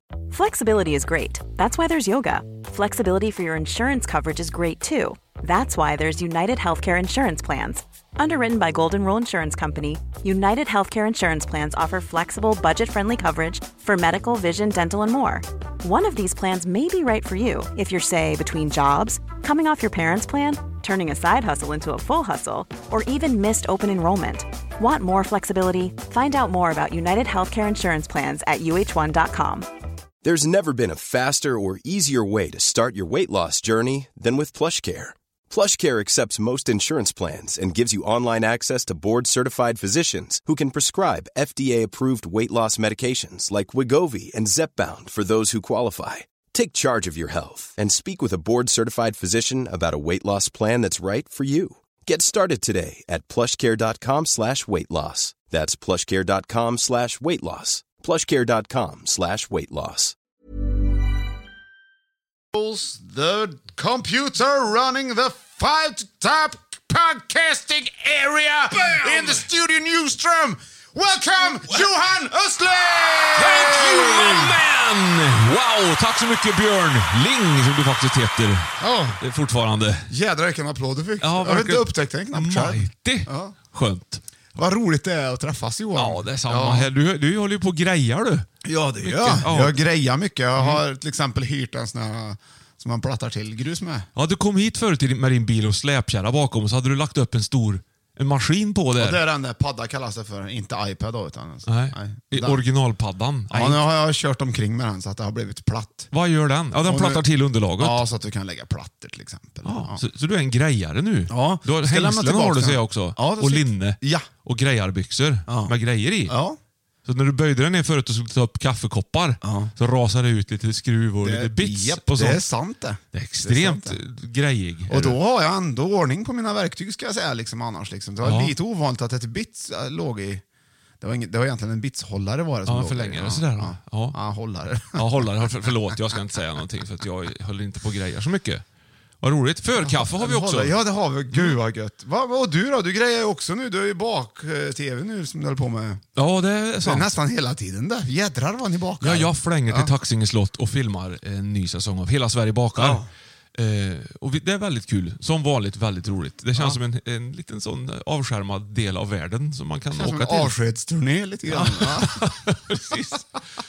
Flexibility is great. That's why there's yoga. Flexibility for your insurance coverage is great too. That's why there's United Healthcare Insurance Plans. Underwritten by Golden Rule Insurance Company, United Healthcare Insurance Plans offer flexible, budget friendly coverage for medical, vision, dental, and more. One of these plans may be right for you if you're, say, between jobs, coming off your parents' plan, turning a side hustle into a full hustle, or even missed open enrollment. Want more flexibility? Find out more about United Healthcare Insurance Plans at uh1.com. There's never been a faster or easier way to start your weight loss journey than with PlushCare. PlushCare accepts most insurance plans and gives you online access to board-certified physicians who can prescribe FDA-approved weight loss medications like Wigovi and Zepbound for those who qualify. Take charge of your health and speak with a board-certified physician about a weight loss plan that's right for you. Get started today at plushcare.com slash weight loss. That's plushcare.com slash weight loss. plushcare.com slash weight loss. controls the computer running the five to top podcasting area in the studio newsroom. Welcome, Johan Östling! Thank you my man! Wow, tack så mycket Björn Ling som du faktiskt heter Ja, eh, fortfarande. jädrar vilken applåd du fick. Ja, jag vet verkligen. inte, upptäckte den knappt själv. Mighty. Ja. Skönt. Vad roligt det är att träffas Johan. Ja, det är samma Ja. här. Du, du håller ju på och grejar du. Ja, det gör jag. Mycket. Ja. Mm. Jag grejar mycket. Jag har till exempel hyrt en sån här som man plattar till grus med. Ja, du kom hit förut i din- med din bil och släpkärra bakom och så hade du lagt upp en stor en maskin på där. Och det är den där padda kallas det för. Inte iPad då, utan... alltså, Nej. I Den- originalpaddan. Ja, nu har jag kört omkring med den så att det har blivit platt. Vad gör den? Ja, den Och nu- plattar till underlaget. Ja, så att du kan lägga plattor till exempel. Ja, Ja. Så, så du är en grejare nu? Ja. Du har Ska jag lämna hängslen tillbaka har du den? ser jag också. Ja, det och ser- linne. Ja. Och grejarbyxor Ja. med grejer i. Ja. Så när du böjde den ner förut och skulle ta upp kaffekoppar Ja. så rasade det ut lite skruv och lite bits japp, och det är sånt. sant det. Det är Det extremt är sant grejig. Och då har jag ändå ordning på mina verktyg ska jag säga liksom, annars. Liksom. Det var Ja. lite ovanligt att ett bits äh, låg i... Det var, inget, det var egentligen en bitshållare var det som Ja, låg förlängare där. och sådär, va? Ja. Ja. ja, hållare. Ja, hållare. För, förlåt, jag ska inte säga någonting för att jag höll inte på och grejar så mycket. Vad roligt. Förkaffe har vi också. Mm. Hållare. Ja, det har vi. Gud vad gött. Va, va, och du då? Du grejer ju också nu. Du är ju bak-tv nu som du håller på med. Ja, det är Det är sant. nästan hela tiden där. Jädrar vad ni bakar. Ja, jag flänger till Taxinge slott och filmar en ny säsong av Hela Sverige bakar. Eh, och vi, det är väldigt kul. Som vanligt väldigt roligt. Det känns som en, en liten sån eh, avskärmad del av världen som man kan Känns som åka en till. avskedsturné lite grann. Ja. Precis.